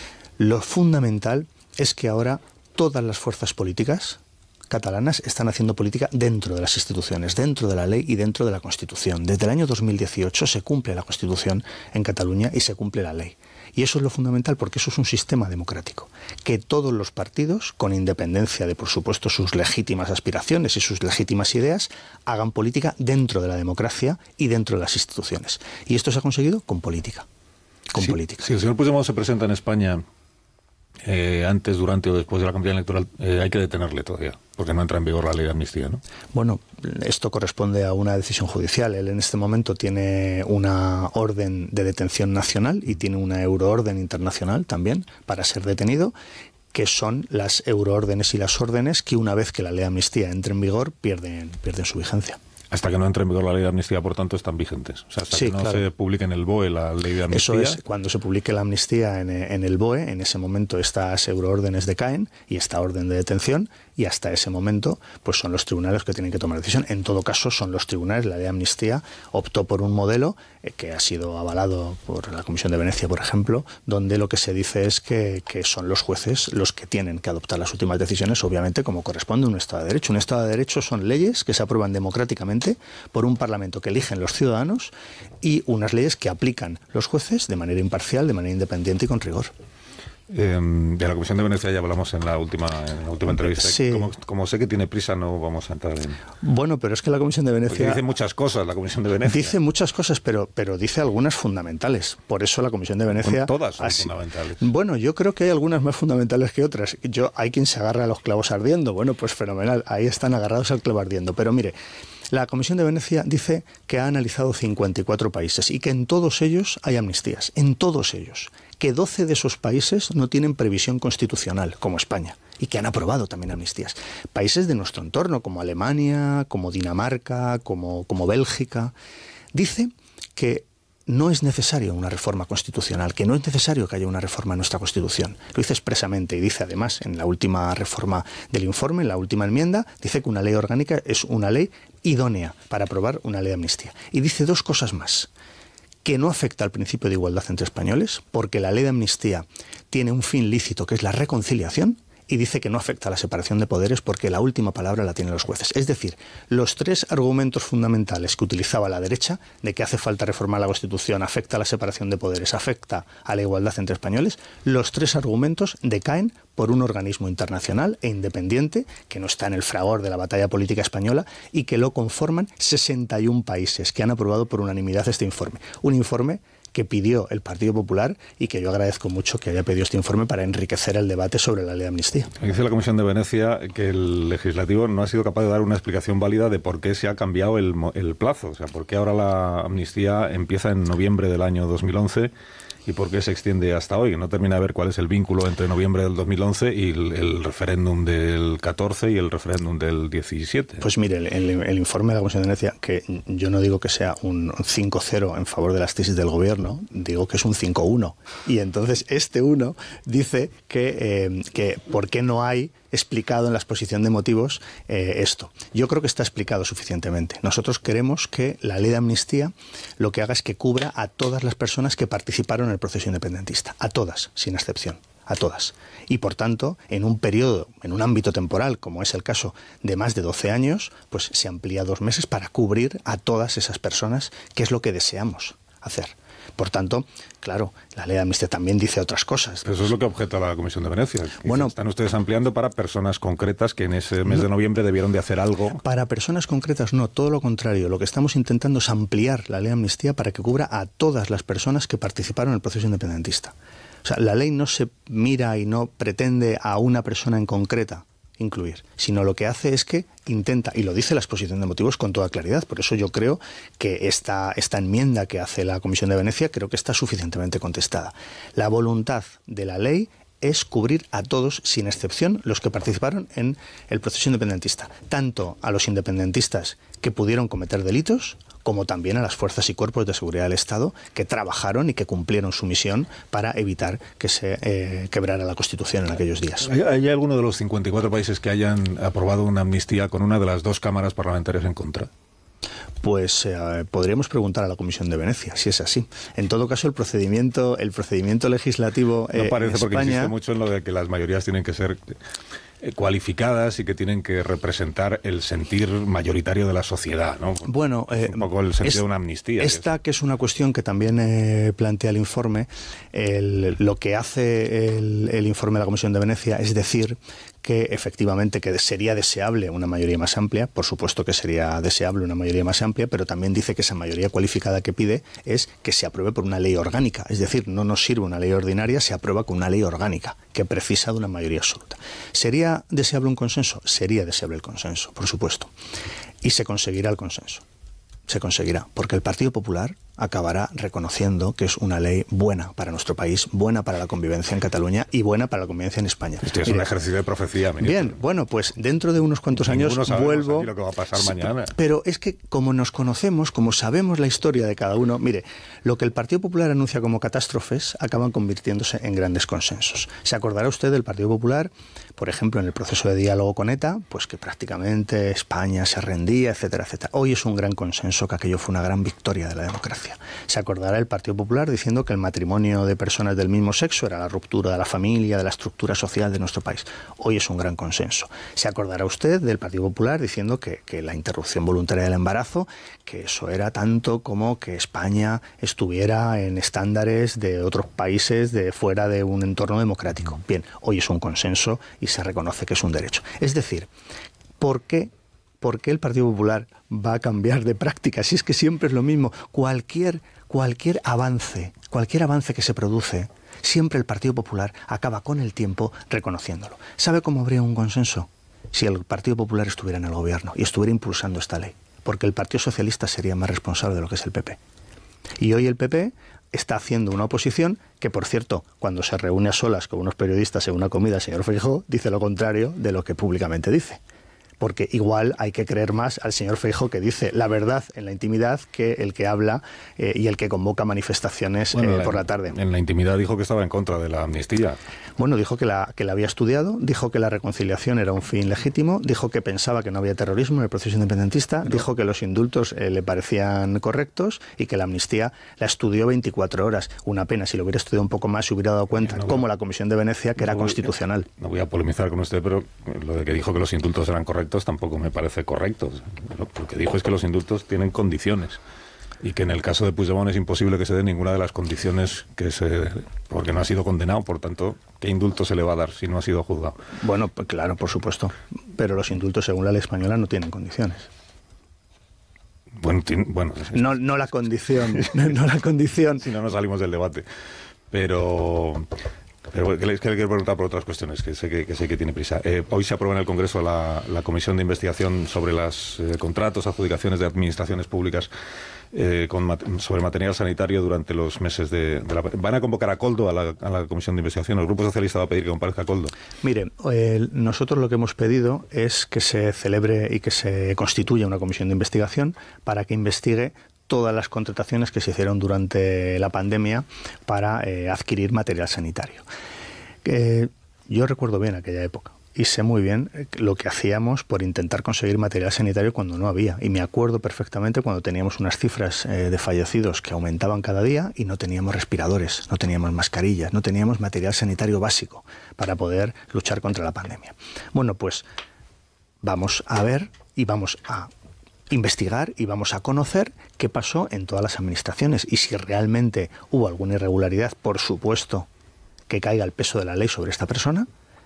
lo fundamental es que ahora todas las fuerzas políticas catalanas están haciendo política dentro de las instituciones, dentro de la ley y dentro de la Constitución. Desde el año 2018 se cumple la Constitución en Cataluña y se cumple la ley. Y eso es lo fundamental porque eso es un sistema democrático. Que todos los partidos, con independencia de, por supuesto, sus legítimas aspiraciones y sus legítimas ideas, hagan política dentro de la democracia y dentro de las instituciones. Y esto se ha conseguido con política. Con sí, política. Si el señor Puigdemont se presenta en España eh, antes, durante o después de la campaña electoral, eh, hay que detenerle todavía, porque no entra en vigor la ley de amnistía, ¿no? Bueno, esto corresponde a una decisión judicial. Él en este momento tiene una orden de detención nacional y tiene una euroorden internacional también para ser detenido que son las euroórdenes y las órdenes que una vez que la ley de amnistía entre en vigor pierden, pierden su vigencia. Hasta que no entre en vigor la ley de amnistía, por tanto, están vigentes. O sea, hasta sí, que no claro. se publique en el BOE la ley de amnistía. Eso es, cuando se publique la amnistía en, en, el BOE, en ese momento estas euroórdenes decaen y esta orden de detención, y hasta ese momento, pues son los tribunales que tienen que tomar decisión. En todo caso, son los tribunales. La ley de amnistía optó por un modelo eh, que ha sido avalado por la Comisión de Venecia, por ejemplo, donde lo que se dice es que, que son los jueces los que tienen que adoptar las últimas decisiones, obviamente, como corresponde a un Estado de Derecho. Un Estado de Derecho son leyes que se aprueban democráticamente por un Parlamento que eligen los ciudadanos y unas leyes que aplican los jueces de manera imparcial, de manera independiente y con rigor. Eh, de la Comisión de Venecia ya hablamos en la última, en la última entrevista. Sí. Como, como, sé que tiene prisa, no vamos a entrar en. Bueno, pero es que la Comisión de Venecia. Porque dice muchas cosas, la Comisión de Venecia. Dice muchas cosas, pero, pero dice algunas fundamentales. Por eso la Comisión de Venecia. Bueno, todas son así, fundamentales. Bueno, yo creo que hay algunas más fundamentales que otras. Yo, hay quien se agarra a los clavos ardiendo. Bueno, pues fenomenal. Ahí están agarrados al clavo ardiendo. Pero mire. La Comisión de Venecia dice que ha analizado 54 países y que en todos ellos hay amnistías, en todos ellos, que 12 de esos países no tienen previsión constitucional, como España, y que han aprobado también amnistías. Países de nuestro entorno, como Alemania, como Dinamarca, como, como Bélgica, dice que no es necesario una reforma constitucional, que no es necesario que haya una reforma en nuestra Constitución. Lo dice expresamente y dice además en la última reforma del informe, en la última enmienda, dice que una ley orgánica es una ley idónea para aprobar una ley de amnistía. Y dice dos cosas más que no afecta al principio de igualdad entre españoles, porque la ley de amnistía tiene un fin lícito que es la reconciliación, y dice que no afecta a la separación de poderes porque la última palabra la tienen los jueces. Es decir, los tres argumentos fundamentales que utilizaba la derecha de que hace falta reformar la Constitución, afecta a la separación de poderes, afecta a la igualdad entre españoles, los tres argumentos decaen por un organismo internacional e independiente que no está en el fragor de la batalla política española y que lo conforman 61 países que han aprobado por unanimidad este informe. Un informe que pidió el Partido Popular y que yo agradezco mucho que haya pedido este informe para enriquecer el debate sobre la ley de amnistía. Dice la Comisión de Venecia que el legislativo no ha sido capaz de dar una explicación válida de por qué se ha cambiado el, el plazo, o sea, por qué ahora la amnistía empieza en noviembre del año 2011 y por qué se extiende hasta hoy. No termina de ver cuál es el vínculo entre noviembre del 2011 y el, referéndum del 14 y el referéndum del 17. Pues mire, el, informe de la Comisión de Venecia, que yo no digo que sea un 5-0 en favor de las tesis del gobierno, digo que es un 5-1. Y entonces este 1 dice que, eh, que por qué no hay explicado en la exposición de motivos eh, esto. Yo creo que está explicado suficientemente. Nosotros queremos que la ley de amnistía lo que haga es que cubra a todas las personas que participaron en el proceso independentista, a todas, sin excepción a todas. Y por tanto, en un periodo, en un ámbito temporal, como es el caso de más de 12 años, pues se amplía dos meses para cubrir a todas esas personas, que es lo que deseamos hacer. Por tanto, claro, la ley de amnistía también dice otras cosas. eso es lo que objeta la Comisión de Venecia. Bueno, están ustedes ampliando para personas concretas que en ese mes de noviembre debieron de hacer algo. Para personas concretas no, todo lo contrario. Lo que estamos intentando es ampliar la ley de amnistía para que cubra a todas las personas que participaron en el proceso independentista. O sea, la ley no se mira y no pretende a una persona en concreta incluir, sino lo que hace es que intenta, y lo dice la exposición de motivos con toda claridad, por eso yo creo que esta, esta enmienda que hace la Comisión de Venecia creo que está suficientemente contestada. La voluntad de la ley es cubrir a todos, sin excepción, los que participaron en el proceso independentista, tanto a los independentistas que pudieron cometer delitos, como también a las fuerzas y cuerpos de seguridad del Estado que trabajaron y que cumplieron su misión para evitar que se eh, quebrara la Constitución en aquellos días. ¿Hay, ¿Hay, alguno de los 54 países que hayan aprobado una amnistía con una de las dos cámaras parlamentarias en contra? Pues eh, podríamos preguntar a la Comisión de Venecia si es así. En todo caso, el procedimiento, el procedimiento legislativo no parece porque insiste mucho en lo de que las mayorías tienen que ser eh, cualificadas y que tienen que representar el sentir mayoritario de la sociedad, ¿no? Bueno, eh, un poco el sentido de una amnistía. Esta que es una cuestión que también eh, plantea el informe, lo que hace el, el, informe de la Comisión de Venecia es decir que efectivamente que sería deseable una mayoría más amplia, por supuesto que sería deseable una mayoría más amplia, pero también dice que esa mayoría cualificada que pide es que se apruebe por una ley orgánica, es decir, no nos sirve una ley ordinaria, se aprueba con una ley orgánica que precisa de una mayoría absoluta. ¿Sería deseable un consenso? Sería deseable el consenso, por supuesto. Y se conseguirá el consenso. Se conseguirá, porque el Partido Popular acabará reconociendo que es una ley buena para nuestro país, buena para la convivencia en Cataluña y buena para la convivencia en España. Esto es un ejercicio de profecía. Ministro. Bien, bueno, pues dentro de unos cuantos años vuelvo. Lo que va a pasar mañana. Pero es que como nos conocemos, como sabemos la historia de cada uno, mire, lo que el Partido Popular anuncia como catástrofes acaban convirtiéndose en grandes consensos. ¿Se acordará usted del Partido Popular, por ejemplo, en el proceso de diálogo con ETA, pues que prácticamente España se rendía, etcétera, etcétera? Hoy es un gran consenso que aquello fue una gran victoria de la democracia. Se acordará el Partido Popular diciendo que el matrimonio de personas del mismo sexo era la ruptura de la familia, de la estructura social de nuestro país. Hoy es un gran consenso. Se acordará usted del Partido Popular diciendo que, la interrupción voluntaria del embarazo, que eso era tanto como que España estuviera en estándares de otros países de fuera de un entorno democrático. Bien, hoy es un consenso se reconoce que es un derecho. Es decir, ¿por qué ¿por qué el Partido Popular va a cambiar de práctica? Si es que siempre es lo mismo. Cualquier, cualquier avance, cualquier avance que se produce, siempre el Partido Popular acaba con el tiempo reconociéndolo. ¿Sabe cómo habría un consenso? Si el Partido Popular estuviera en el gobierno y estuviera impulsando esta ley porque el Partido Socialista sería más responsable de lo que es el PP. Y hoy el PP está haciendo una oposición que, por cierto, cuando se reúne a solas con unos periodistas en una comida, el señor Feijóo dice lo contrario de lo que públicamente dice porque igual hay que creer más al señor Feijo que dice la verdad en la intimidad que el que habla eh, y el que convoca manifestaciones eh, por la tarde. En la intimidad dijo que estaba en contra de la amnistía. Bueno, dijo que la, que la había estudiado, dijo que la reconciliación era un fin legítimo, dijo que pensaba que no había terrorismo en el proceso independentista, dijo que los indultos eh, le parecían correctos y que la amnistía la estudió 24 horas. Una pena, si lo hubiera estudiado un poco más, se hubiera dado cuenta, como la Comisión de Venecia, que era constitucional. No voy a polemizar con usted, pero lo de que dijo que los indultos eran correctos tampoco me parece correcto. Lo que dijo es que los indultos tienen condiciones y que en el caso de Puigdemont es imposible que se dé ninguna de las condiciones que se porque no ha sido condenado, por tanto, ¿qué indulto se le va a dar si no ha sido juzgado? Bueno, pues claro, por supuesto, pero los indultos según la ley española no tienen condiciones. Bueno, bueno no, no la condición, no la condición. Si no, no salimos del debate. Pero pero le, quiero preguntar por otras cuestiones, que sé que, tiene prisa. Eh, hoy se aprueba en el Congreso la, Comisión de Investigación sobre los eh, contratos, adjudicaciones de administraciones públicas eh, sobre material sanitario durante los meses de, la... ¿Van a convocar a Coldo a la, Comisión de Investigación? ¿El Grupo Socialista va a pedir que comparezca a Coldo? Mire, nosotros lo que hemos pedido es que se celebre y que se constituya una comisión de investigación para que investigue todas las contrataciones que se hicieron durante la pandemia para eh, adquirir material sanitario. yo recuerdo bien aquella época y sé muy bien eh, lo que hacíamos por intentar conseguir material sanitario cuando no había. Y me acuerdo perfectamente cuando teníamos unas cifras eh, de fallecidos que aumentaban cada día y no teníamos respiradores, no teníamos mascarillas, no teníamos material sanitario básico para poder luchar contra la pandemia. Bueno, pues vamos a ver y vamos a investigar y vamos a conocer qué pasó en todas las administraciones y si realmente hubo alguna irregularidad, por supuesto, que caiga el peso de la ley sobre esta persona